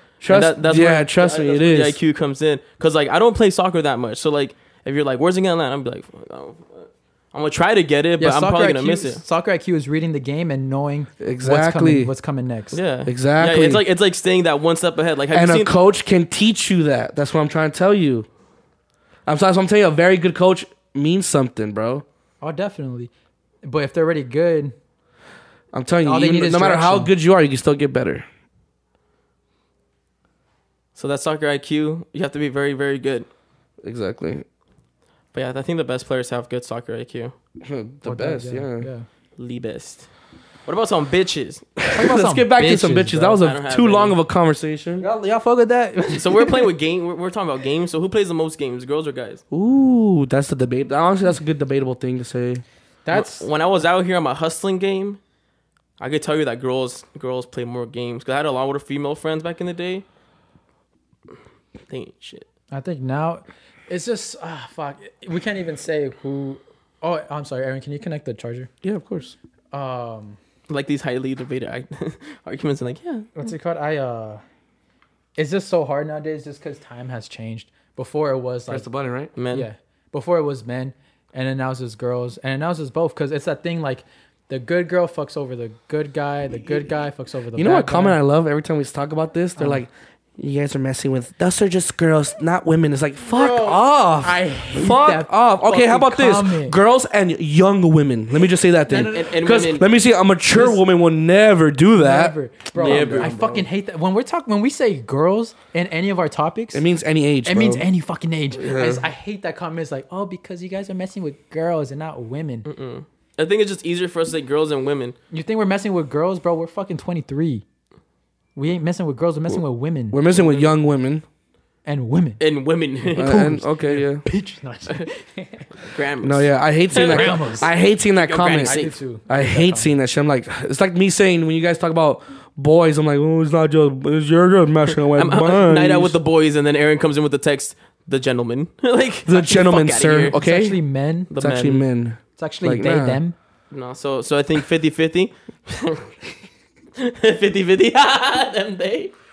trust, And that- that's yeah, where- trust me, that's it where is. The IQ comes in because like I don't play soccer that much, so like if you're like, "Where's it gonna land?" I'm like, "Oh, "Fuck, I don't- "I'm gonna try to get it, yeah, but I'm soccer probably IQ, gonna miss it." Soccer IQ is reading the game and knowing what's Exactly. coming, what's coming next. Yeah, Exactly. Yeah, it's like it's like staying that one step ahead. Like, have and you a seen? coach can teach you that. That's what I'm trying to tell you. I'm sorry, so I'm telling you a very good coach means something, bro. Oh, definitely. But if they're already good, I'm telling you, All they even- need is no matter how direction. good you are, you can still get better. so that soccer IQ, you have to be very, very good. Exactly. But yeah, I think the best players have good soccer IQ. the or they're- best, yeah. The best. What about some bitches? Talk about Let's some get back to some bitches. That was I don't a have too long any. of a conversation. bro. y'all. Y'all fuck with that. So we're playing with game. We're, we're talking about games. So who plays the most games, girls or guys? Ooh, that's the debate. Honestly, that's a good debatable thing to say. That's when I was out here on my hustling game. I could tell you that girls girls play more games because I had a lot of female friends back in the day. They ain't shit. I think now it's just ah fuck. We can't even say who. Oh, I'm sorry, Aaron. Can you connect the charger? Yeah, of course. Um, Like these highly debated act- arguments, and like yeah, what's it called? I uh, it's just so hard nowadays, just because time has changed. Before it was like Press the button, right? man. Yeah. Before it was men, and then now it's just girls, and now it's just both because it's that thing like the good girl fucks over the good guy, the good guy fucks over the. You know bad what comment guy. I love every time we talk about this? They're Uh. like, you guys are messing with those are just girls, not women. It's like fuck Bro, off. I hate fuck that off. Okay, how about fucking this? comment. Girls and young women. Let me just say no, that thing. no. And, and Because women, let me see, a mature woman will never do that. Never. Bro, Never, I bro. fucking hate that. When we're talking, when we say girls in any of our topics, It means any age. It means bro. any fucking age. I, just- I hate that comment. It's like, oh, because you guys are messing with girls and not women. I think it's just easier for us to say girls and women. You think we're messing with girls, bro? We're fucking 23. We ain't messing with girls. We're messing with women We're messing with young women. and women. And women. Uh, and- okay, yeah. Bitch. No, I'm just kidding. Grammars. No, yeah, I hate seeing that. Grandmas. I hate seeing that Your granny comment. I do safe. too. I uh, hate seeing that shit. I'm like, it's like me saying when you guys talk about boys, I'm like, oh, it's not just, it's you're just messing with I'm, I'm boys. night out with the boys, and then Aaron comes in with the text, the gentleman. like the fuck gentleman, outta sir. here. It's Okay, actually men. The it's actually men. men. It's actually Like, they, nah. them. No, so so I think 50 50. 50 50. Them day.